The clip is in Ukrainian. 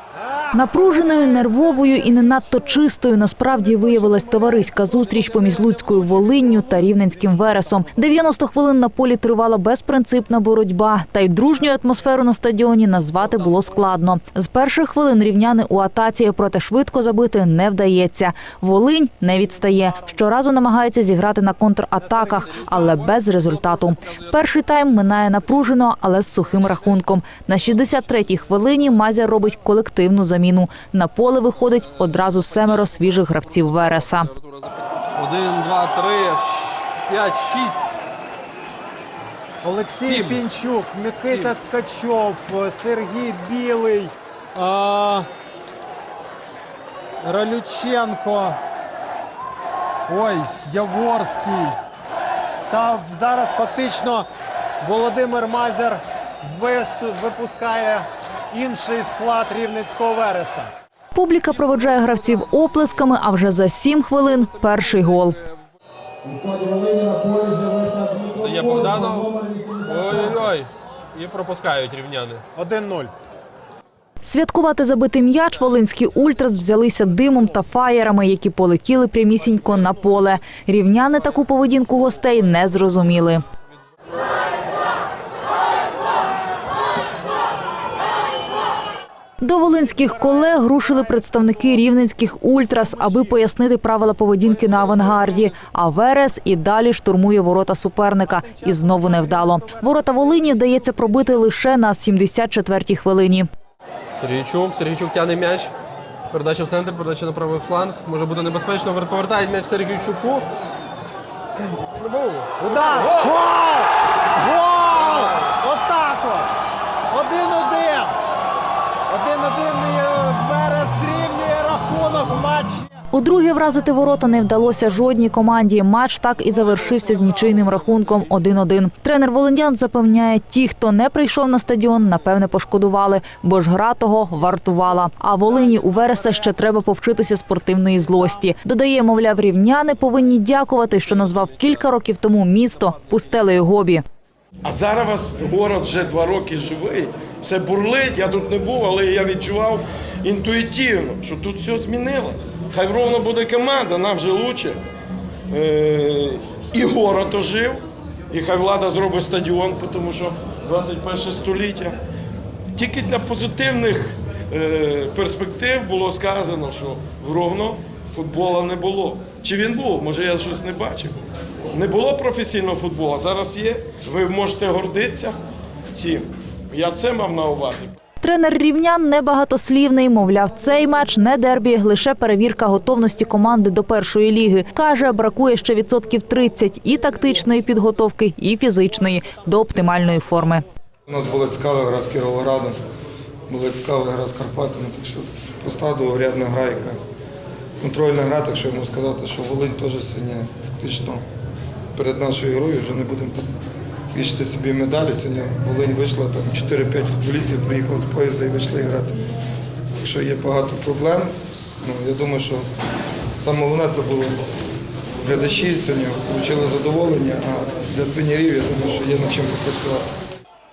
Напруженою, нервовою і не надто чистою насправді виявилась товариська зустріч поміж Луцькою Волинню та Рівненським Вересом. 90 хвилин на полі тривала безпринципна боротьба, та й дружню атмосферу на стадіоні назвати було складно. З перших хвилин рівняни у атаці, проте швидко забити не вдається. Волинь не відстає. Щоразу намагається зіграти на контратаках, але без результату. Перший тайм минає напружено, але з сухим рахунком. На 63-й хвилині Мазя робить колективну заміну. На поле виходить одразу семеро свіжих гравців Вереса. Один, два, три, п'ять, шість. Олексій Сім. Пінчук, Микита Сім. Ткачов, Сергій Білий, а, Ралюченко. Ой, Яворський. Та зараз фактично Володимир висту- випускає інший склад рівненського вереса. Публіка проводжає гравців оплесками, а вже за сім хвилин перший гол. Дає Богданов. Ой-ой-ой. І пропускають рівняни. 1-0. Святкувати забитий м'яч волинські ультрас взялися димом та фаєрами, які полетіли прямісінько на поле. Рівняни таку поведінку гостей не зрозуміли. До волинських колег рушили представники рівненських ультрас, аби пояснити правила поведінки на авангарді. А Верес і далі штурмує ворота суперника. І знову невдало. Ворота Волині вдається пробити лише на 74-й хвилині. Сергійчук. Сергійчук тягне м'яч. Передача в центр, передача на правий фланг. Може бути небезпечно. Вер- Повертають м'яч Сергійчуку. Удар! Гол! Гол! Удруге вразити ворота не вдалося жодній команді. Матч так і завершився з нічийним рахунком 1-1. Тренер Волинян запевняє, ті, хто не прийшов на стадіон, напевне пошкодували, бо ж гра того вартувала. А Волині у Вереса ще треба повчитися спортивної злості. Додає, мовляв, рівняни повинні дякувати, що назвав кілька років тому місто пустелею гобі. А зараз город вже два роки живий, все бурлить. Я тут не був, але я відчував інтуїтивно, що тут все змінило. Хай ровно буде команда, нам вже краще. Е, і город ожив, і хай влада зробить стадіон, тому що 21 століття. Тільки для позитивних е, перспектив було сказано, що в Ровно футболу не було. Чи він був? Може, я щось не бачив. Не було професійного футболу, а зараз є. Ви можете гордитися цим. Я це мав на увазі. Тренер рівнян небагатослівний. Мовляв, цей матч не дербі, лише перевірка готовності команди до першої ліги. Каже, бракує ще відсотків 30 і тактичної підготовки, і фізичної до оптимальної форми. У нас була цікава гра з Кіровоградом, була цікава гра з Карпатами, так що проста другорядна гра, яка контрольна гра, так що я сказати, що Волинь теж сьогодні фактично перед нашою грою вже не будемо там вішати собі медалі. Сьогодні Волинь вийшла, там 4-5 футболістів приїхали з поїзда і вийшли грати. Так що є багато проблем. Ну, я думаю, що саме головне це було глядачі сьогодні отримали задоволення, а для тренерів я думаю, що є над чим попрацювати.